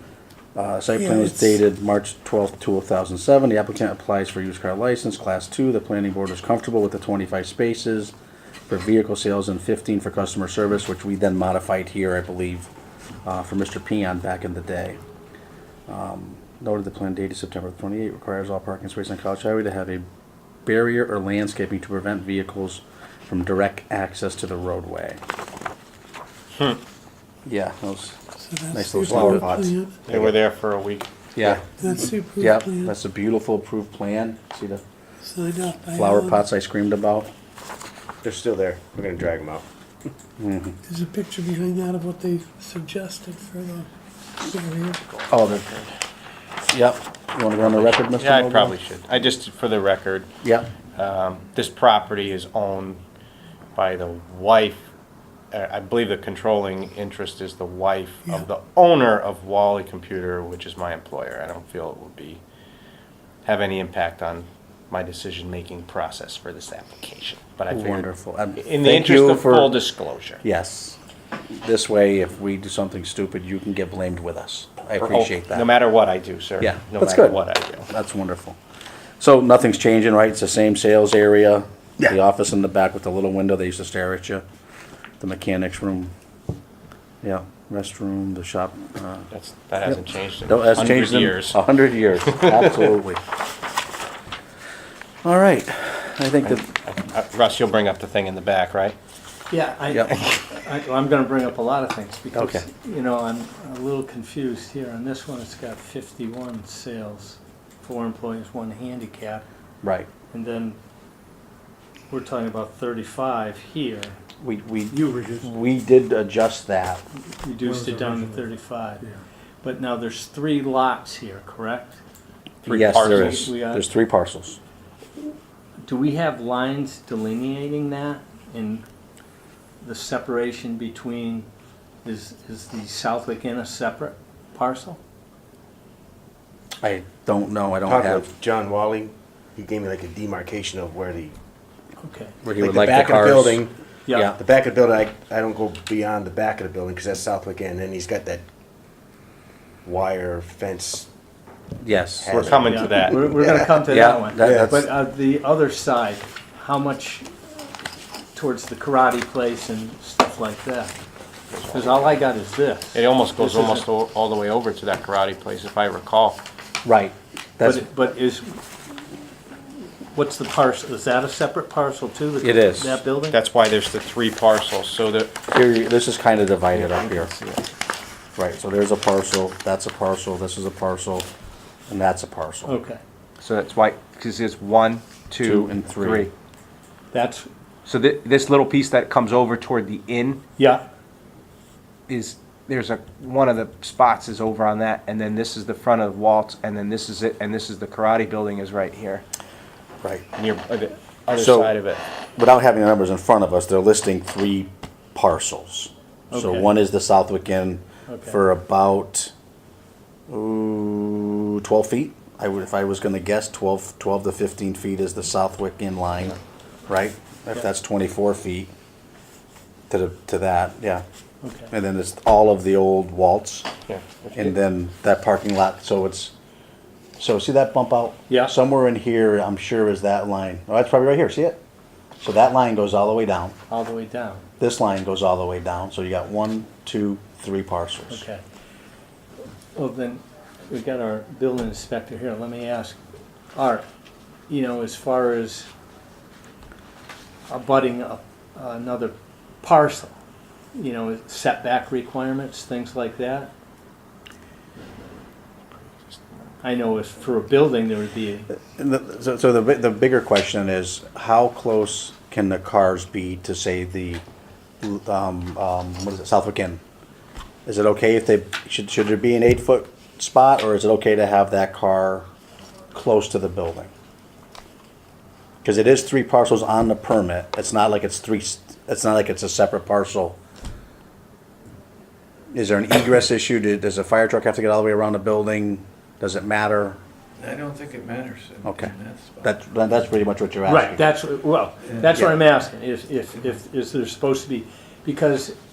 Uh, site plan Yeah, was it's- dated March twelfth, two thousand seven. The applicant applies for used car license, class two. The planning board is comfortable with the twenty-five spaces for vehicle sales and fifteen for customer service, which we then modified here, I believe, uh, for Mr. Peon back in the day. Um, Noted the plan dated September 28 requires all parking spaces on College Highway to have a barrier or landscaping to prevent vehicles from direct access to the roadway. Yeah, those, Nice little flower pots. They were there for a week. yeah, Mm-hmm. That's the approved yeah, plan, that's a beautiful approved plan. See the signed off by flower Alan. pots I screamed about? They're still there. We're gonna drag them out. There's a picture behind that of what they suggested for the area. Oh, they're, yep, you wanna go on the record, Mr. Mogul? Yeah, I probably should. I just, for the record, Yep, this property is owned by the wife, uh, I believe the controlling interest is the wife Yeah. of the owner of Wally Computer, which is my employer. I don't feel it would be, have any impact on my decision-making process for this application, but I figured, wonderful. Um, in the thank interest you of for- full disclosure. Yes, this way, if we do something stupid, you can get blamed with us. I Or- appreciate that. oh, No matter what I do, sir. Yeah, No that's matter good. what I do. That's wonderful. So nothing's changing, right? It's the same sales area? The office in the back with the little window, they used to stare at you. The mechanics room. Yeah, restroom, the shop. uh, That's, that hasn't changed in no, that's hundred changed in years. A hundred years, absolutely. All right, I think that, Uh, Russ, you'll bring up the thing in the back, right? Yeah, I, Yep. I, I'm gonna bring up a lot of things Okay. because, you know, I'm a little confused here. On this one, it's got fifty-one sales, four employees, one handicap, right, and then we're talking about thirty-five here. we, we, You reduced. we did adjust that. Reduced it down to thirty-five. But now there's three lots here, correct? Three Yes, there parcels. is. We are- There's three parcels. Do we have lines delineating that and the separation between, is, is the Southwick Inn a separate parcel? I don't know, I don't Talking have, with John Wally, he gave me like a demarcation of where the Okay. where he like would the like the back of cars. the building. Yeah. The back of the building, I, I don't go beyond the back of the building because that's Southwick Inn, and he's got that wire fence. Yes. We're coming to that. We're, we're gonna come to Yeah, that one. that- that's- But uh, the other side, how much towards the karate place and stuff like that? Because all I got is this. It almost goes This isn't- almost all, all the way over to that karate place, if I recall. Right, that's, But, but is, what's the parcel, is that a separate parcel too? that- It is. That building? That's why there's the three parcels, so that, Here, this is kind of divided up here. Right, so there's a parcel, that's a parcel, this is a parcel, and that's a parcel. Okay, so that's why, because it's one, Two and three. that's, So thi- this little piece that comes over toward the inn yeah, is, there's a, one of the spots is over on that, and then this is the front of Waltz, and then this is it, and this is the karate building is right here. Right. Near, the other So- side of it. Without having the numbers in front of us, they're listing three parcels. So Okay. one is the Southwick Inn Okay. for about, ooh, twelve feet. I would, if I was gonna guess, 12 12 to fifteen feet is the Southwick Inn line, right? If that's twenty-four feet to the, to that, yeah. okay. And then it's all of the old Waltz. Yeah. And then that parking lot, so it's, so see that bump out? Yeah. Somewhere in here, I'm sure is that line. Oh, that's probably right here, see it? So that line goes all the way down. All the way down, This line goes all the way down, so you got one, two, three parcels. okay. Well, then, we got our building inspector here, let me ask, Art, you know, as far as abutting a- another parcel, you know, setback requirements, things like that? I know if for a building, there would be, And the, so, so the, bi- the bigger question is, how close can the cars be to say the, um, um, what is it, Southwick Inn? Is it okay if they, should, should there be an eight-foot spot, or is it okay to have that car close to the building? Because it is three parcels on the permit, it's not like it's three, s- it's not like it's a separate parcel. Is there an egress issue, Do- does a fire truck have to get all the way around the building, does it matter? I don't think it matters. in- Okay. in that spot. That's, that's pretty much what you're asking. right, that's, well, that's what I'm asking, if, if, if, is there supposed to be, because